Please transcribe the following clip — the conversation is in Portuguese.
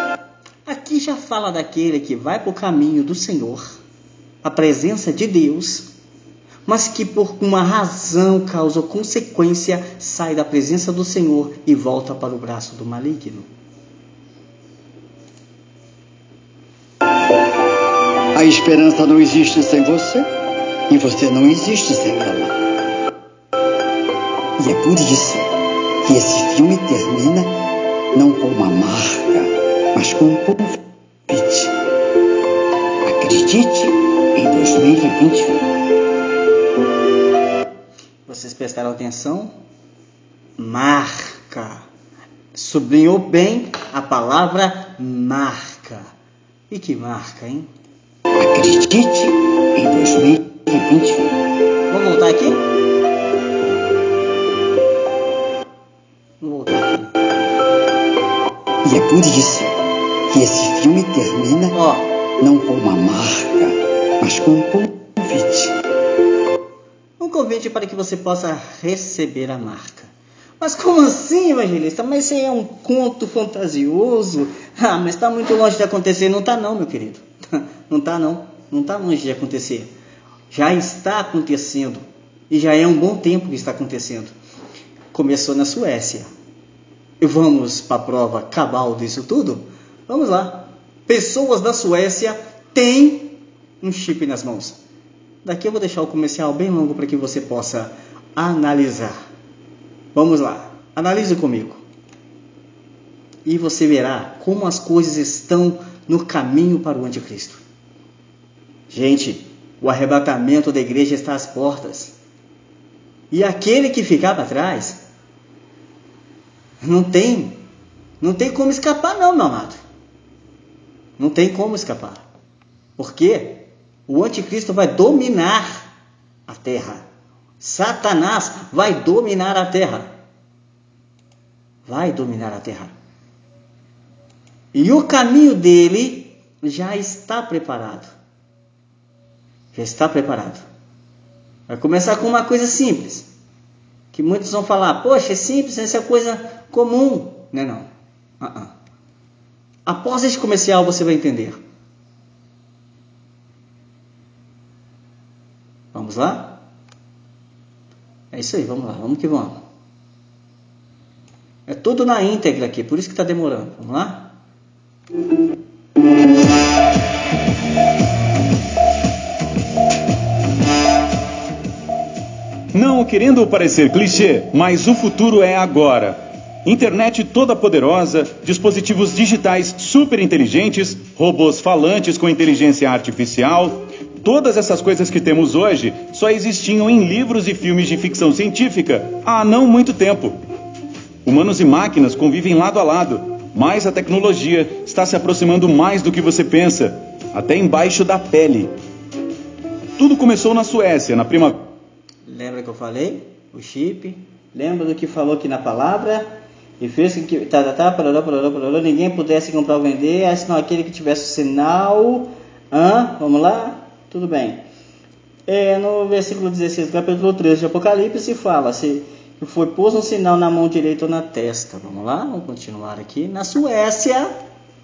Aqui já fala daquele que vai para o caminho do Senhor, a presença de Deus, mas que por uma razão, causa ou consequência, sai da presença do Senhor e volta para o braço do maligno. A esperança não existe sem você e você não existe sem ela. E é por isso que esse filme termina não com uma marca, mas com um convite. Acredite em 2021. Vocês prestaram atenção? Marca. Sublinhou bem a palavra marca. E que marca, hein? Acredite em 2021. Vamos voltar aqui? E é por isso que esse filme termina Ó, não com uma marca, mas com um convite. um convite para que você possa receber a marca. Mas como assim, evangelista? Mas isso aí é um conto fantasioso? Ah, mas está muito longe de acontecer. Não está não, meu querido. Não está não. Não está longe de acontecer. Já está acontecendo. E já é um bom tempo que está acontecendo. Começou na Suécia. E vamos para a prova cabal disso tudo? Vamos lá. Pessoas da Suécia têm um chip nas mãos. Daqui eu vou deixar o comercial bem longo para que você possa analisar. Vamos lá, analise comigo. E você verá como as coisas estão no caminho para o anticristo. Gente, o arrebatamento da igreja está às portas. E aquele que ficar para trás não tem, não tem como escapar não, meu amado. Não tem como escapar. Porque o anticristo vai dominar a terra. Satanás vai dominar a terra. Vai dominar a terra. E o caminho dele já está preparado. Já está preparado. Vai começar com uma coisa simples. Que muitos vão falar, poxa, é simples, essa é coisa comum. Não é não. Uh -uh. Após este comercial você vai entender. Vamos lá? É isso aí, vamos lá, vamos que vamos. É tudo na íntegra aqui, por isso que está demorando. Vamos lá? Não querendo parecer clichê, mas o futuro é agora. Internet toda poderosa, dispositivos digitais super inteligentes, robôs falantes com inteligência artificial. Todas essas coisas que temos hoje só existiam em livros e filmes de ficção científica há não muito tempo. Humanos e máquinas convivem lado a lado, mas a tecnologia está se aproximando mais do que você pensa, até embaixo da pele. Tudo começou na Suécia, na primavera. Lembra que eu falei? O chip. Lembra do que falou aqui na palavra? E fez que tá, tá, tá, parará, parará, parará, ninguém pudesse comprar ou vender, senão aquele que tivesse o sinal. Hã? Vamos lá? Tudo bem. É, no versículo 16 do capítulo 13 de Apocalipse fala se foi pôs um sinal na mão direita ou na testa. Vamos lá? Vamos continuar aqui. Na Suécia.